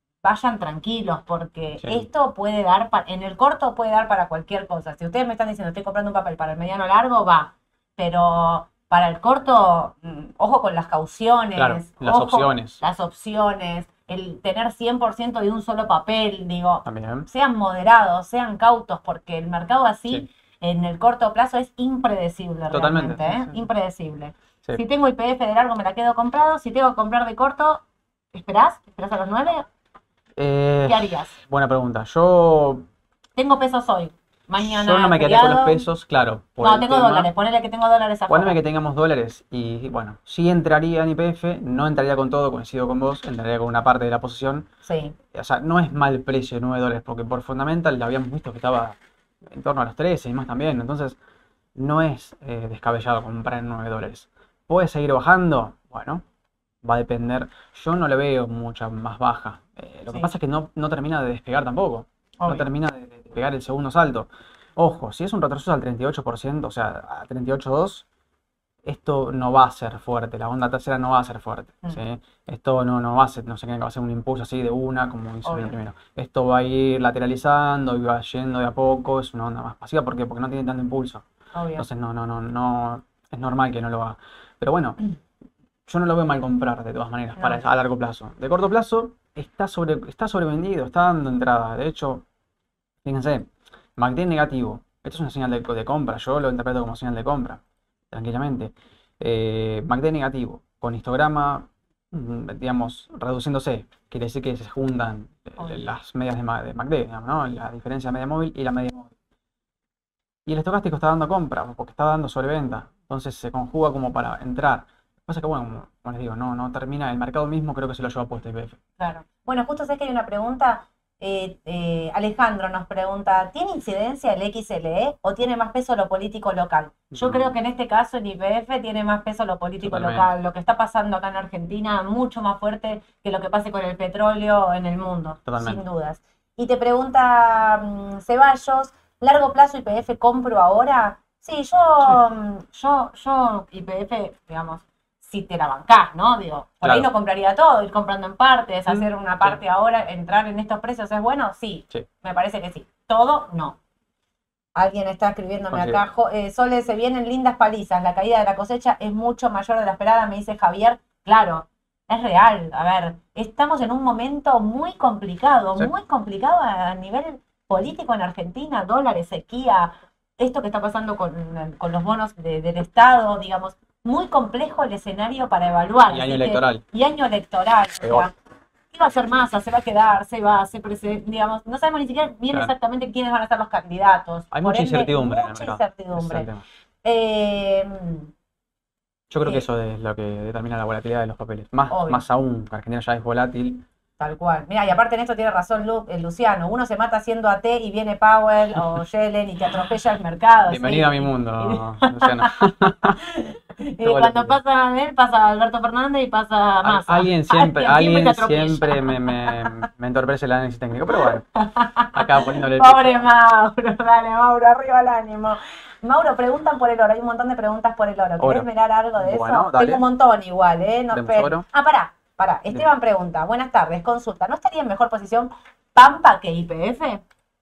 vayan tranquilos, porque Sí. esto puede dar, pa- en el corto puede dar para cualquier cosa. Si ustedes me están diciendo, estoy comprando un papel para el mediano largo, va, pero para el corto, mm, ojo con las cauciones, Claro, las ojo opciones las opciones, el tener 100% de un solo papel, digo, también. sean moderados, sean cautos, porque el mercado así Sí, en el corto plazo es impredecible Totalmente, realmente, ¿eh? sí. Impredecible. sí. Si tengo IPF de largo me la quedo comprado, si tengo que comprar de corto, ¿esperás? ¿Esperás a los 9? Eh, ¿Qué harías? buena pregunta. Yo, Tengo pesos hoy, mañana yo no me quedaría con los pesos, claro. por No, tengo tema- dólares, ponele que tengo dólares afuera. Poneme que tengamos dólares y bueno, sí entraría en IPF, no entraría con todo, coincido con vos, entraría con una parte de la posición. Sí, O sea, no es mal precio 9 dólares, porque por Fundamental ya habíamos visto que estaba en torno a los 13 y más también. Entonces, no es eh, descabellado comprar en 9 dólares. ¿Puede seguir bajando? Bueno, va a depender. Yo no le veo mucha más baja. Eh, lo que pasa es que no, no termina de despegar tampoco. No termina pegar el segundo salto. Ojo, si es un retroceso al 38%, o sea, a 38.2, esto no va a ser fuerte, la onda tercera no va a ser fuerte, Mm. ¿sí? Esto no, no va a ser, no sé qué, va a ser un impulso así de una, como hizo el primero. Esto va a ir lateralizando y va yendo de a poco, es una onda más pasiva, ¿por qué? Porque no tiene tanto impulso. obvio. Entonces no, no, no, no, es normal que no lo haga. Pero bueno, yo no lo veo mal comprar de todas maneras, para, a largo plazo. De corto plazo, está sobre, está sobrevendido, está dando entrada. De hecho, fíjense, MACD negativo. Esto es una señal de, de compra, yo lo interpreto como señal de compra, tranquilamente. Eh, MACD negativo, con histograma, mm, digamos, reduciéndose. Quiere decir que se juntan eh, las medias de, Ma- de MACD, digamos, ¿no? La diferencia media móvil y la media móvil. Y el estocástico está dando compra, porque está dando sobreventa. Entonces se conjuga como para entrar. Lo que pasa es que, bueno, como, como les digo, no, no termina. El mercado mismo creo que se lo lleva puesto IPF. Claro. Bueno, justo sé que hay una pregunta. Eh, eh, Alejandro nos pregunta, ¿tiene incidencia el XLE o tiene más peso lo político local? Yo creo que en este caso en IPF tiene más peso lo político Totalmente. local. Lo que está pasando acá en Argentina mucho más fuerte que lo que pase con el petróleo en el mundo, Totalmente. sin dudas. Y te pregunta mm, Ceballos, ¿largo plazo IPF compro ahora? Sí, yo, mm, yo, yo IPF, digamos, si te la bancás, ¿no? Digo, por ahí no compraría todo, ir comprando en partes, Mm, hacer una sí. parte ahora, entrar en estos precios, ¿es bueno? Sí, Sí. me parece que sí. Todo, no. Alguien está escribiéndome Coincido. acá, jo- eh, Sole, se vienen lindas palizas, la caída de la cosecha es mucho mayor de la esperada, me dice Javier. Claro, es real. A ver, estamos en un momento muy complicado, Sí. muy complicado a nivel político en Argentina, dólares, sequía, esto que está pasando con, con los bonos de- del Estado, digamos, muy complejo el escenario para evaluar. Y año que- electoral. y año electoral. o Peor. sea, ¿Qué va a hacer masa? ¿Se va a quedar? ¿Se va? ¿Se prese- digamos, no sabemos ni siquiera bien Claro. exactamente quiénes van a ser los candidatos. Hay Por mucha ende, incertidumbre Mucha incertidumbre. Eh, Yo creo que Eh, eso es lo que determina la volatilidad de los papeles. Más, Obvio. más aún, Argentina ya es volátil. Tal cual. Mira, y aparte en esto tiene razón Lu- eh, Luciano. Uno se mata haciendo AT y viene Powell o Yellen y te atropella el mercado. Bienvenido sí. a mi mundo, Luciano. Y Todo cuando pasa él, pasa Alberto Fernández y pasa Massa. alguien siempre, alguien siempre me, me, me entorpece el análisis técnico, pero bueno, acá poniéndole el Pobre. Mauro, dale Mauro, arriba el ánimo. Mauro, preguntan por el oro, hay un montón de preguntas por el oro. ¿Querés Oro. mirar algo de Bueno, eso? dale. Tengo un montón igual, ¿eh? No, ¿Vemos pero-? Ah, pará, pará. Esteban pregunta, buenas tardes, consulta, ¿no estaría en mejor posición Pampa que IPF?